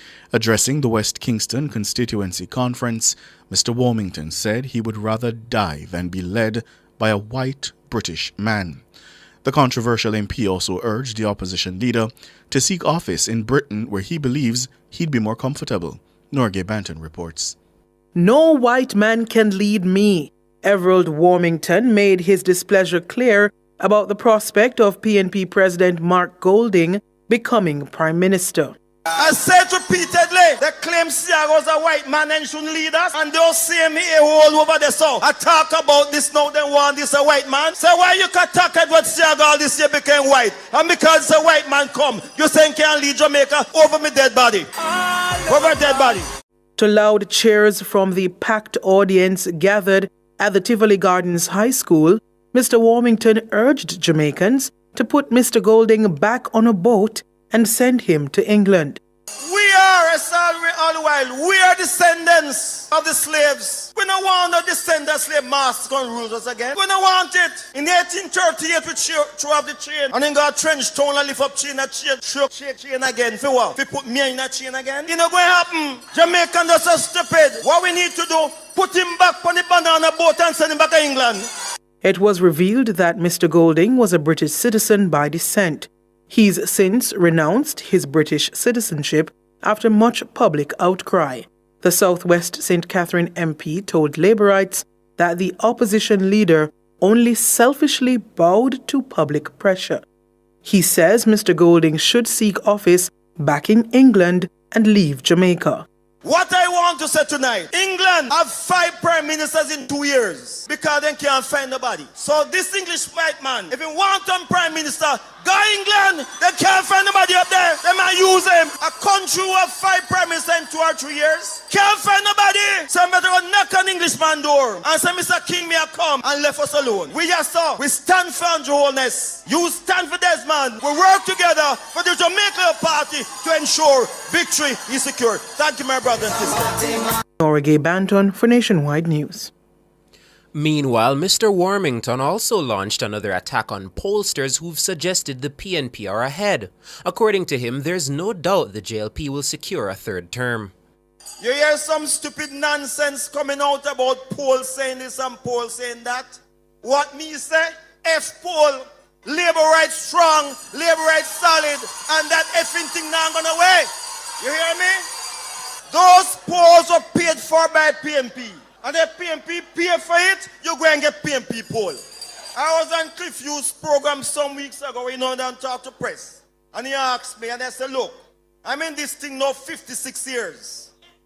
Addressing the West Kingston Constituency Conference, Mr. Warmington said he would rather die than be led by a white British man. The controversial MP also urged the opposition leader to seek office in Britain where he believes he'd be more comfortable. Norgay Banton reports. No white man can lead me. Everald Warmington made his displeasure clear about the prospect of PNP President Mark Golding becoming Prime Minister. I said repeatedly, they claim Seaga's a white man and shouldn't lead us, and they'll see me all over the south. I talk about this now, then want this a white man. So why you can talk about Seago all this year became white? And because a white man come, you saying can't lead Jamaica over me dead body. Over dead body. To loud cheers from the packed audience gathered at the Tivoli Gardens High School, Mr. Warmington urged Jamaicans to put Mr. Golding back on a boat and send him to England. We all the while, we are descendants of the slaves. We don't want the descendants slave masters going to rule us again. We don't want it. In 1838, we threw off the chain. And then got trench town and lift up chain and chain, throw chain chain again. For what? If put me in a chain again? It not going happen. Jamaicans are so stupid. What we need to do, put him back on the banana boat and send him back to England. It was revealed that Mr. Golding was a British citizen by descent. He's since renounced his British citizenship after much public outcry. The Southwest St. Catherine MP told Labourites that the opposition leader only selfishly bowed to public pressure. He says Mr. Golding should seek office back in England and leave Jamaica. What I want to say tonight, England have five prime ministers in two years because they can't find nobody. So this English white man, if he want a prime minister, go England. They can't find nobody up there. Use him. A five prime ministers in two or three years can't find nobody. So I better go knock on Englishman door and say, Mr. King, may I come and left us alone. We just saw. We stand for Andrew Holness. You stand for Desmond. We work together for the Jamaica party to ensure victory is secure. Thank you, my brother. Nora Gay Banton for Nationwide News. Meanwhile, Mr. Warmington also launched another attack on pollsters who've suggested the PNP are ahead. According to him, there's no doubt the JLP will secure a third term. You hear some stupid nonsense coming out about polls saying this and polls saying that? What me say? F poll, labor rights strong, Labourites solid, and that effing thing not gonna away. You hear me? Those polls are paid for by PNP. And if PNP pay for it, you go and get PNP poll. I was on Cliff Hughes' program some weeks ago, you know, and talk to press. And he asked me, and I said, look, I'm in this thing now 56 years.